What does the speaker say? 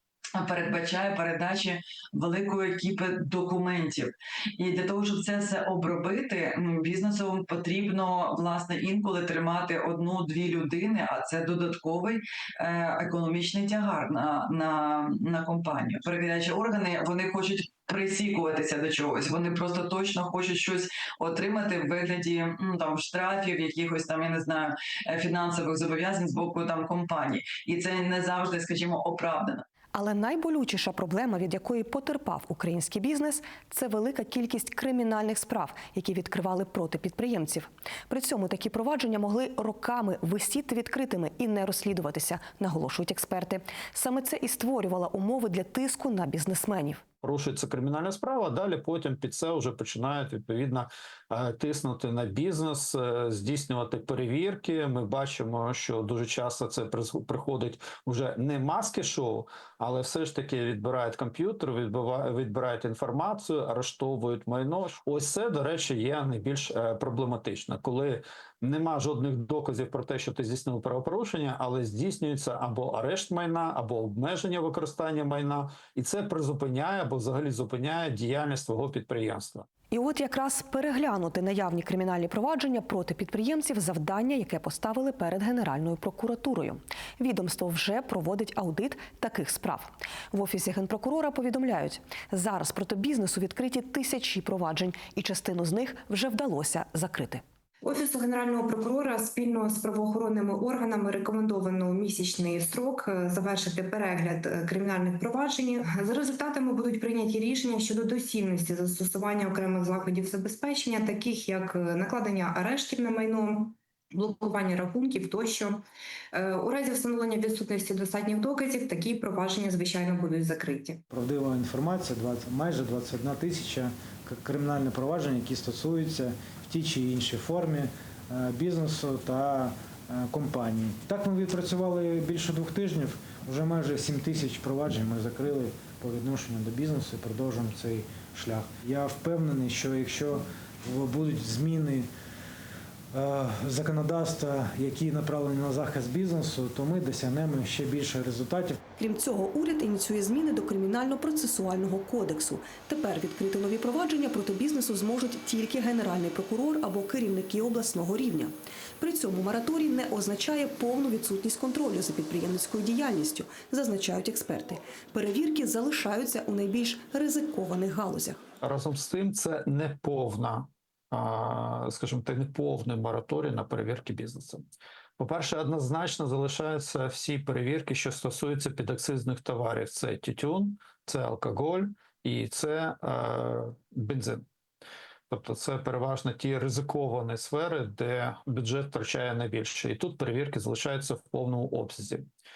Передбачає передачі великої кіпи документів, і для того, щоб це все обробити, бізнесу потрібно власне інколи тримати одну-дві людини, а це додатковий е, економічний тягар на, на, на компанію. Перевіряючі органи вони хочуть присікуватися до чогось. Вони просто точно хочуть щось отримати в вигляді там штрафів, якихось там я не знаю е, фінансових зобов'язань з боку там компаній, і це не завжди, скажімо, оправдано. Але найболючіша проблема, від якої потерпав український бізнес, це велика кількість кримінальних справ, які відкривали проти підприємців. При цьому такі провадження могли роками висіти відкритими і не розслідуватися, наголошують експерти. Саме це і створювало умови для тиску на бізнесменів. порушується кримінальна справа. Далі потім під це вже починають відповідно е, тиснути на бізнес, е, здійснювати перевірки. Ми бачимо, що дуже часто це приходить вже не маски шоу, але все ж таки відбирають комп'ютер, відбирають інформацію, арештовують майно. Ось це, до речі, є найбільш е, проблематично, коли нема жодних доказів про те, що ти здійснив правопорушення, але здійснюється або арешт майна, або обмеження використання майна, і це призупиняє або взагалі зупиняє діяльність твого підприємства. І от якраз переглянути наявні кримінальні провадження проти підприємців завдання, яке поставили перед Генеральною прокуратурою. Відомство вже проводить аудит таких справ. В офісі генпрокурора повідомляють, зараз проти бізнесу відкриті тисячі проваджень, і частину з них вже вдалося закрити. Офісу генерального прокурора спільно з правоохоронними органами рекомендовано місячний строк е, завершити перегляд е, кримінальних проваджень. За результатами будуть прийняті рішення щодо доцільності застосування окремих заходів забезпечення, таких як е, накладення арештів на майно. Блокування рахунків тощо Е, у разі встановлення відсутності достатніх доказів такі провадження звичайно будуть закриті. Правдива інформація 20, майже 21 тисяча кримінальних проваджень, які стосуються в тій чи іншій формі е, бізнесу та е, компаній. Так ми відпрацювали більше двох тижнів. Вже майже 7 тисяч проваджень ми закрили по відношенню до бізнесу і продовжуємо цей шлях. Я впевнений, що якщо будуть зміни законодавства, які направлені на захист бізнесу, то ми досягнемо ще більше результатів. Крім цього, уряд ініціює зміни до кримінально-процесуального кодексу. Тепер відкрити нові провадження проти бізнесу зможуть тільки генеральний прокурор або керівники обласного рівня. При цьому мораторій не означає повну відсутність контролю за підприємницькою діяльністю, зазначають експерти. Перевірки залишаються у найбільш ризикованих галузях. Разом з тим, це не повна, а, скажімо так, не повний мораторій на перевірки бізнесу. По-перше, однозначно залишаються всі перевірки, що стосуються підакцизних товарів: це тютюн, це алкоголь і це е, бензин. Тобто, це переважно ті ризиковані сфери, де бюджет втрачає найбільше. І тут перевірки залишаються в повному обсязі.